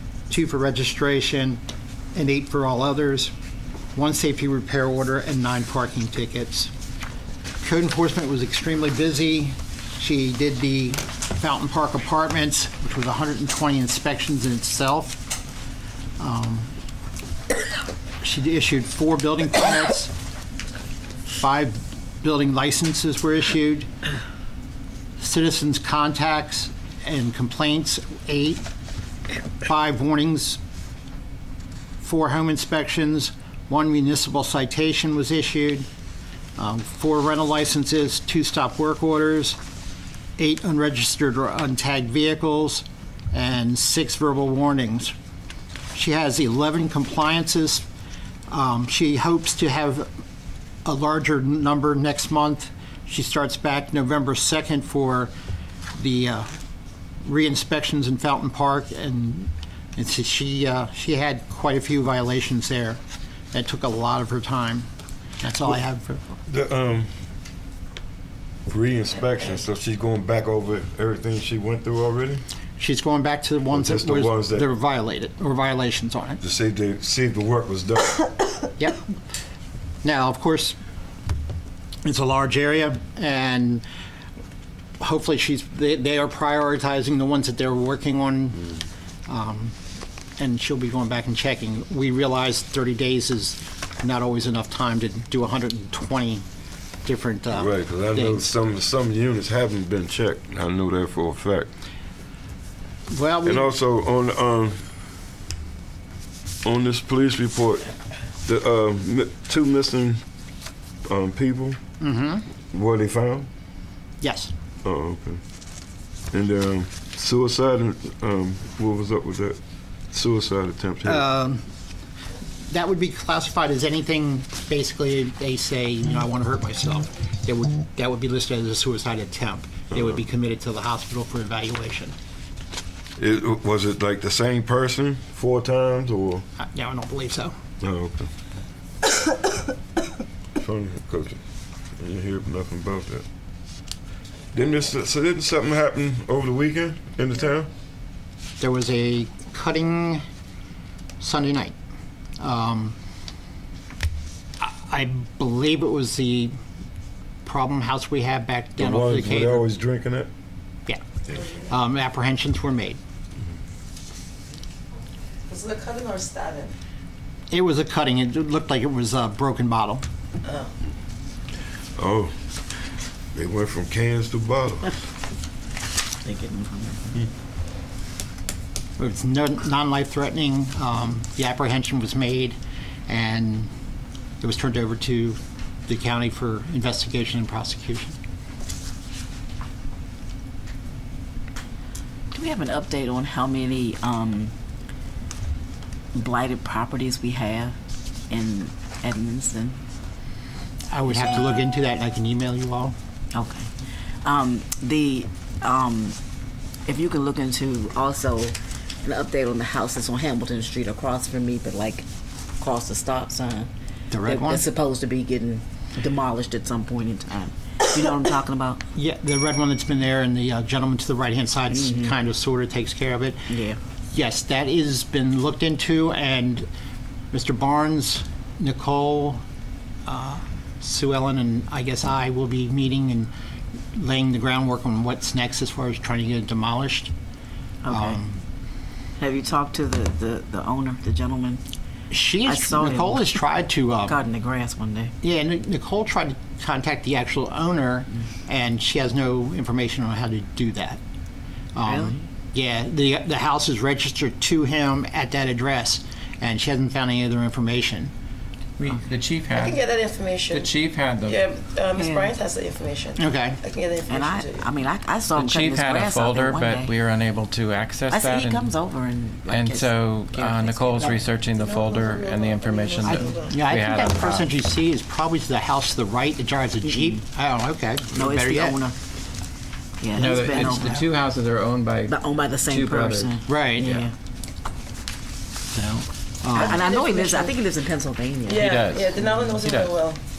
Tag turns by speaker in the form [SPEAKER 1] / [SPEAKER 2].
[SPEAKER 1] two for registration, and eight for all others, one safety repair order, and nine parking tickets. Code enforcement was extremely busy. She did the Fountain Park Apartments, which was 120 inspections in itself. Um, She issued four building permits, five building licenses were issued, citizens' contacts and complaints, eight, five warnings, four home inspections, one municipal citation was issued, um, four rental licenses, two stop work orders, eight unregistered or untagged vehicles, and six verbal warnings. She has 11 compliances. Um, She hopes to have a larger number next month. She starts back November 2nd for the uh, re-inspections in Fountain Park, and and so she, uh, she had quite a few violations there. That took a lot of her time. That's all I have for...
[SPEAKER 2] The um re-inspection, so she's going back over everything she went through already
[SPEAKER 1] She's going back to the ones
[SPEAKER 2] just
[SPEAKER 1] that
[SPEAKER 2] the
[SPEAKER 1] were
[SPEAKER 2] ones that-
[SPEAKER 1] that were violated, or violations on it.
[SPEAKER 2] to see if the see if the work was done.
[SPEAKER 1] Yep. Now, of course, it's a large area, and hopefully she's, they, they are prioritizing the ones that they're working on, um, and she'll be going back and checking. We realize 30 days is not always enough time to do 120 different uh,
[SPEAKER 2] Right, because I know
[SPEAKER 1] things.
[SPEAKER 2] some some units haven't been checked. I know that for a fact.
[SPEAKER 1] Well, we-
[SPEAKER 2] And also on um on this police report, the uh, mi- two missing um, people
[SPEAKER 1] mhm,
[SPEAKER 2] were they found?
[SPEAKER 1] yes.
[SPEAKER 2] Oh, okay. And um, suicide. Um, what was up with that? Suicide attempt. here.
[SPEAKER 1] Um, That would be classified as anything, basically, they say, you know, I want to hurt myself. That would, that would be listed as a suicide attempt. They would be committed to the hospital for evaluation.
[SPEAKER 2] It, was it like the same person four times or?
[SPEAKER 1] Uh, No, I don't believe so.
[SPEAKER 2] No, okay. Funny, cause I didn't hear nothing about that. Didn't this, so didn't something happen over the weekend in the town?
[SPEAKER 1] There was a cutting Sunday night. Um, I I believe it was the problem house we have back down off the
[SPEAKER 2] ones where
[SPEAKER 1] cave.
[SPEAKER 2] they always drinking it?
[SPEAKER 1] Yeah. Um, Apprehensions were made.
[SPEAKER 3] Was it a cutting or a stabbing?
[SPEAKER 1] It was a cutting, it looked like it was a broken bottle.
[SPEAKER 2] Oh, they went from cans to bottles.
[SPEAKER 1] It was Hmm. no, non-life threatening. Um, the apprehension was made, and it was turned over to the county for investigation and prosecution.
[SPEAKER 4] Do we have an update on how many um, blighted properties we have in Edmiston?
[SPEAKER 1] I uh, would have to look into that, and I can email you all.
[SPEAKER 4] Okay. Um, the um, if you can look into also an update on the houses on Hamilton Street across from me, but like across the stop sign.
[SPEAKER 1] The red
[SPEAKER 4] that-
[SPEAKER 1] one?
[SPEAKER 4] That's supposed to be getting demolished at some point in time. You know what I'm talking about?
[SPEAKER 1] Yeah, the red one that's been there, and the uh, gentleman to the right-hand side is kind of sort of takes care of it.
[SPEAKER 4] Yeah.
[SPEAKER 1] Yes, that is been looked into, and Mr. Barnes, Nicole, uh, Sue Ellen, and I guess I will be meeting and laying the groundwork on what's next as far as trying to get it demolished.
[SPEAKER 4] Okay. have you talked to the, the, the owner, the gentleman?
[SPEAKER 1] She
[SPEAKER 4] I
[SPEAKER 1] is,
[SPEAKER 4] saw him.
[SPEAKER 1] Nicole has tried to, uh,
[SPEAKER 4] Cutting the grass one day.
[SPEAKER 1] yeah, Ni- Nicole tried to contact the actual owner, and she has no information on how to do that. Um,
[SPEAKER 4] Really?
[SPEAKER 1] Yeah, the, the house is registered to him at that address, and she hasn't found any other information.
[SPEAKER 5] We, the chief
[SPEAKER 3] I can
[SPEAKER 5] had,
[SPEAKER 3] get that information.
[SPEAKER 5] the chief had the,
[SPEAKER 3] Yeah, uh, Ms.
[SPEAKER 4] Yeah.
[SPEAKER 3] Bryant has the information.
[SPEAKER 1] Okay.
[SPEAKER 3] I can get the
[SPEAKER 4] And I,
[SPEAKER 3] information to you.
[SPEAKER 4] I mean, I, I saw
[SPEAKER 5] the
[SPEAKER 4] him cutting
[SPEAKER 5] chief
[SPEAKER 4] his
[SPEAKER 5] had a
[SPEAKER 4] grass out there
[SPEAKER 5] folder,
[SPEAKER 4] one day.
[SPEAKER 5] but we were unable to access
[SPEAKER 4] I
[SPEAKER 5] that.
[SPEAKER 4] said he
[SPEAKER 5] and-
[SPEAKER 4] comes over and. like,
[SPEAKER 5] And
[SPEAKER 4] it's-
[SPEAKER 5] so uh,
[SPEAKER 4] Yeah.
[SPEAKER 5] Nicole's
[SPEAKER 4] Yeah.
[SPEAKER 5] researching the folder and the information
[SPEAKER 1] I,
[SPEAKER 5] that we
[SPEAKER 1] yeah, I
[SPEAKER 5] had. uh,
[SPEAKER 1] think
[SPEAKER 5] on
[SPEAKER 1] that person
[SPEAKER 5] file.
[SPEAKER 1] you see is probably to the house to the right that drives a Jeep.
[SPEAKER 5] Mm-hmm.
[SPEAKER 1] Oh, okay.
[SPEAKER 4] No, it's
[SPEAKER 1] Better
[SPEAKER 4] the
[SPEAKER 1] yet.
[SPEAKER 4] owner. Yeah,
[SPEAKER 5] No,
[SPEAKER 4] he's
[SPEAKER 5] the-
[SPEAKER 4] been
[SPEAKER 5] it's, the
[SPEAKER 4] over.
[SPEAKER 5] two houses are owned by,
[SPEAKER 4] But owned by the same
[SPEAKER 5] two brothers.
[SPEAKER 4] person.
[SPEAKER 1] Right.
[SPEAKER 4] Yeah.
[SPEAKER 1] So,
[SPEAKER 4] I-
[SPEAKER 1] um,
[SPEAKER 4] And I know he lives, I think he lives in Pennsylvania.
[SPEAKER 3] yeah,
[SPEAKER 5] does.
[SPEAKER 3] Yeah, Denali knows
[SPEAKER 5] He
[SPEAKER 3] it very
[SPEAKER 5] does.
[SPEAKER 3] well.